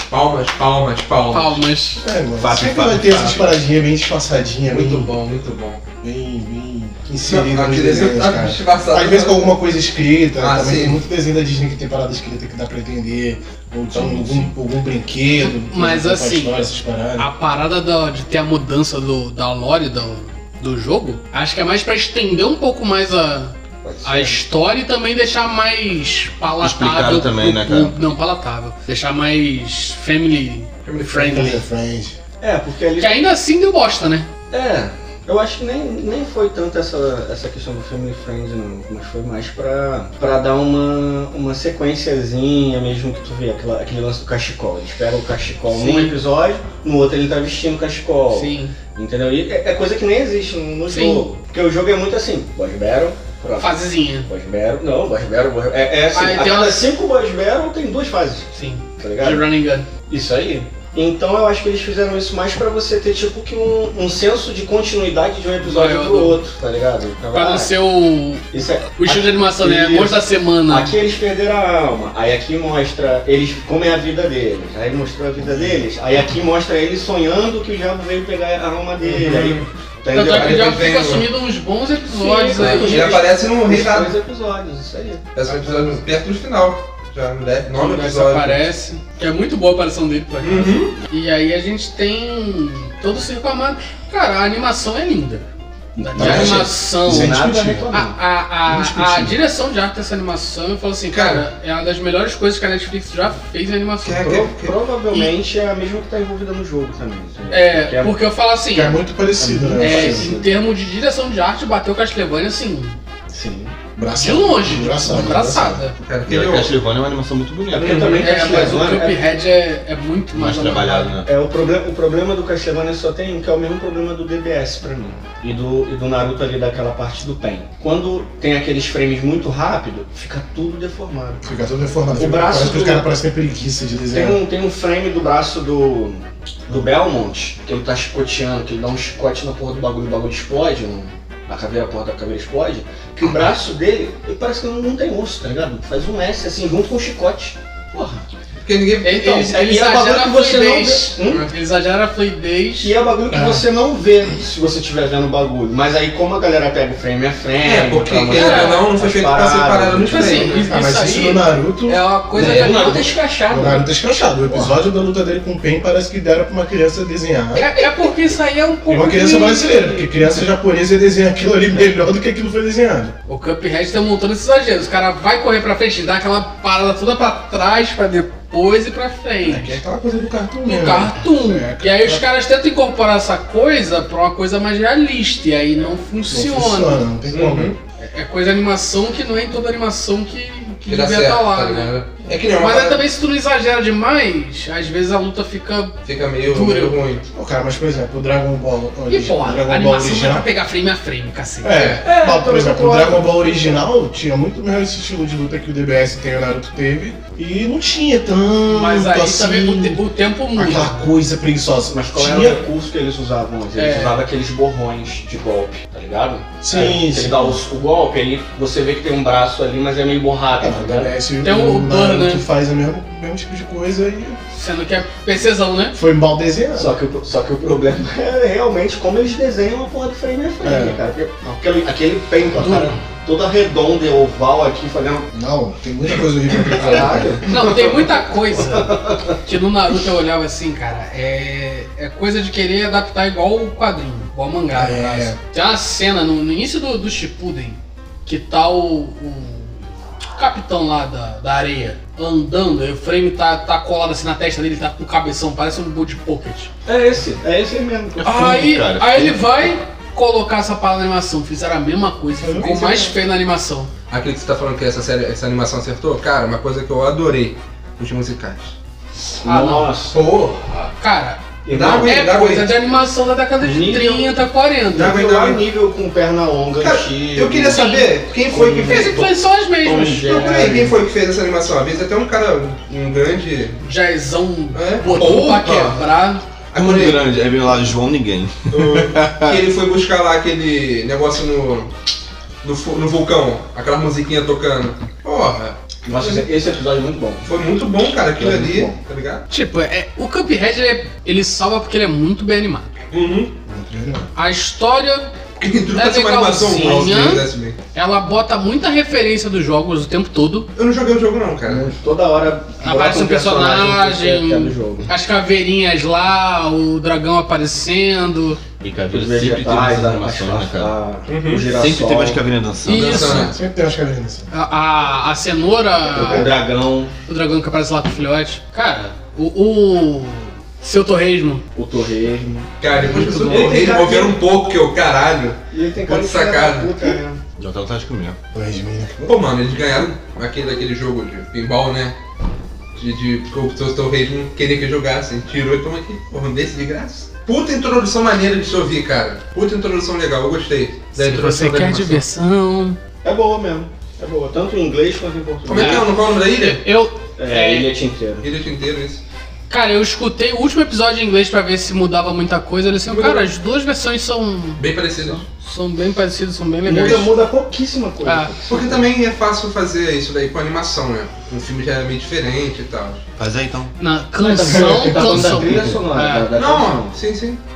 palmas, palmas, palmas. Palmas. É, mano. Fácil, sempre fácil, vai ter essas fácil. paradinhas bem disfarçadinhas, É Muito bem, bom, muito bom. bem, bem Não, inseridas nos aquele desenhos, desenho tá cara. disfarçado. Às vezes com alguma coisa escrita, Ah, também sim. tem muito desenho da Disney que tem parada escrita que dá pra entender, ou tinha Sim, algum, sim. algum brinquedo, Mas ou pra assim, história, essas paradas. A parada da- de ter a mudança do, da lore do, do jogo, acho que é mais pra estender um pouco mais a, Pode ser. a história e também deixar mais palatável. Explicado também, pro né, cara? público. Não, palatável. Deixar mais family Family friendly. Friend. Friend. É, porque ali. Que ainda assim deu bosta, né? É, eu acho que nem, nem foi tanto essa, essa questão do Family Friend, não. Mas foi mais pra, pra dar uma, uma sequenciazinha mesmo que tu vê, aquela, aquele lance do cachecol. Eles pegam o cachecol Sim. num episódio, no outro ele tá vestindo o cachecol. Sim. Entendeu? E é, é coisa que nem existe no, no Sim. jogo. Porque o jogo é muito assim, boss battle, pronto. Fasezinha. Boss battle, não, boss battle, boss- é, é assim, Ah, a tem cada umas- cinco boss battle tem duas fases, Sim. tá De ligado? running gun. Isso aí. Então eu acho que eles fizeram isso mais pra você ter tipo que um, um senso de continuidade de um episódio Maior pro do- outro, tá ligado? Então, Pra ah, não ser o, Isso é. o estilo de animação, né? Isso. Monstro da semana. Aqui eles perderam a alma, aí aqui mostra eles como é a vida deles, aí mostrou a vida deles, aí aqui mostra eles sonhando que o diabo veio pegar a alma dele, aí, tá Tanto entendeu? é que Aí já tem fica o- assumido uns bons episódios Sim, aí. Ele aparece num Os reinado. dois episódios, isso aí. Parece um episódio perto do final. Já né? no dez- nono Mas episódio. aparece. Que é muito boa a aparição dele pra mim. Uhum. E aí a gente tem todo o circo armado. Cara, a animação é linda. De Não, animação. Sem Nada discutir. A, reclamar. a, a, a Indiscutível. direção de arte dessa animação, eu falo assim, Cara. cara, é uma das melhores coisas que a Netflix já fez em animação. Quer- Pro- que- provavelmente é a mesma que tá envolvida no jogo também. entendeu? Que É, porque eu falo assim, Que é muito parecido, né? é, Assim, em termos de direção de arte, bateu Castlevania assim, Sim. de braçado. longe, é Braçado, abraçada. Cara, E aquele a Castlevania é uma animação muito bonita. Porque também É, mas o Castlevania é- Cuphead é, é muito Mais mais trabalhado, né? É, o, problema, o problema do Castlevania só tem um, que é o mesmo problema do DBS pra mim. E do, e do Naruto ali daquela parte do pen. Quando tem aqueles frames muito rápido, fica tudo deformado. Fica todo deformado. O Fica- braço parece que os do- caras parecem ter preguiça de Tem desenhar. um, tem um frame do braço do, do Belmont, que ele tá chicoteando, que ele dá um chicote na porra do bagulho, o bagulho explode, no- na caveira, a porra da caveira explode, que o braço dele, ele parece que não, não tem osso, tá ligado? Faz um S assim, junto com o chicote. Porra. Porque ninguém. Então, Eles- ele e é um bagulho exagera a que você não fluidez. vê. Hum? Ele exagera a fluidez. E é bagulho que É. você não vê se você estiver vendo o bagulho. Mas aí como a galera pega o frame a frame. É, porque pra mostrar querendo ou não, não foi as feito pra ser paradas. parado muito Tipo assim, bem. Ah, mas isso isso aí- no Naruto. É uma coisa É, que O Naruto é O escrachado. Naruto é escrachado. O episódio da luta dele com o Pen parece que deram pra uma criança desenhar. É, é porque isso aí é um pouco. E uma criança de- brasileira, porque criança japonesa ia desenhar aquilo ali melhor do que aquilo foi desenhado. O Cuphead tem um montão de exageros. O cara vai correr pra frente, dá aquela parada toda pra trás, pra depois e pra É que é frente. aquela coisa do cartoon No mesmo. cartoon. É, E aí os caras tentam incorporar essa coisa pra uma coisa mais realista. E aí não Não funciona. funciona, não tem como. Uhum. É coisa de animação que não é em toda animação que, que Que dá devia certo, estar lá, tá né? ligado? É que nem uma Mas é parada também se tu não exagera demais, às vezes a luta fica. fica meio, Dura. meio ruim. Ô, cara, mas por exemplo, o Dragon Ball E original. porra, a Dragon Ball animação não é pra original. pegar frame a frame, cacete. É, É, ó, tô por exemplo, o ligado. Dragon Ball original tinha muito melhor esse estilo de luta que o DBS tem e o Naruto teve. E não tinha tanto Mas aí assim, também o, te- o tempo muda. aquela coisa preguiçosa. Mas qual tinha... era o recurso que eles usavam antes? Eles É. usavam aqueles borrões de golpe, tá ligado? Sim, É, Ele sim. dá o, o golpe, ele, você vê que tem um braço ali, mas é meio borrado, É, tá o ligado? DBS e Tem o o Naruto Burn, né? faz o mesmo, mesmo tipo de coisa e Sendo que é PCzão, né? foi mal desenhado. Só que, o, só que o problema é realmente como eles desenham a porra do frame a frame, É. cara. Porque Aquele, aquele pen com a Duro. cara toda redonda e oval aqui, fazendo Não, tem muita coisa horrível pra falar. caralho. Não, tem muita coisa que no Naruto eu olhava assim, cara. É, é coisa de querer adaptar igual o quadrinho, igual o mangá, no É. caso. Tem uma cena no, no início do, do Shippuden que tá o, o capitão lá da, da areia andando e o frame tá, tá colado assim na testa dele, tá com o cabeção, parece um boot pocket. É esse, é esse mesmo. É fundo, Aí, cara, é aí ele fundo. vai colocar essa parada na animação, fizeram a mesma coisa, Eu ficou vi, mais né? feio na animação. Aquele que você tá falando que essa, série, essa animação acertou, cara, uma coisa que eu adorei. Os musicais. Ah, não. Nossa. Porra! Cara, Dá Irmão, aguenta, é dá coisa aguenta. de animação da década de Nível- 30, 40. Dá aguenta, nível dá A aguenta. nível com perna longa, Cara, tiro. Eu queria saber quem foi que As fez. influências são as Tom mesmas. Não, peraí, Jerry. quem foi que fez essa animação? Às vezes até um cara, um grande. Jaizão É? botou pra Opa! quebrar. Ah, quando ele- É grande, aí vem lá João Ninguém. o- que ele foi buscar lá aquele negócio no. No, fu- no vulcão, aquela musiquinha tocando. Porra! Nossa, esse- esse episódio é muito bom. Foi muito bom, cara, aquilo Foi muito ali, bom. tá ligado? Tipo, é, o Cuphead ele, é- ele salva porque ele é muito bem animado. Uhum. A história, Tudo pra ser uma animação legalzinha. mal, se fizesse bem. ela bota muita referência dos jogos o tempo todo. Eu não joguei o jogo não, cara. Toda hora Aparece bota um personagem, que é do jogo. as caveirinhas lá, o dragão aparecendo. E caveira Os sempre teve vegetais, essas a- animações, né, cara? a- Uhum. o girassol, Sempre teve as caveirinhas dançando. Isso. Dançando. Sempre tem umas cadeiras assim. A, a, a o cenoura, dragão, o dragão que aparece lá com o filhote. Cara, o, o seu torresmo. o torresmo. Cara, depois Muito que eu bom. me tá envolveram um pouco, que eu, caralho. E ele tem cara de filha da puta, né? Já tá atrás de comer. Dois mil. Pô, mano, eles ganharam aquele, aquele jogo de pinball, né? De, de que o Tostão Reis não queria que jogassem. Tirou e toma aqui. Porra, um desse de graça. Puta introdução maneira de se ouvir, cara. Puta introdução legal, eu gostei. Da Se introdução você da quer animação. diversão. É boa mesmo. É boa. Tanto em inglês quanto em Como é português. que é? Não qual o nome da ilha? Eu. É, É. ele é tinteiro. Ilha inteiro, isso. Cara, eu escutei o último episódio em inglês pra ver se mudava muita coisa. Ele assim, cara, as duas versões são, Bem parecido. são bem parecidas, são bem legais. Muda, muda pouquíssima coisa. É. Ah, Porque também é fácil fazer isso daí com animação, né? Um filme já é meio diferente e tal. Faz aí então. na Ele canção, tá falando da canção. trilha sonora. É. da- da Não, canção. sim, sim.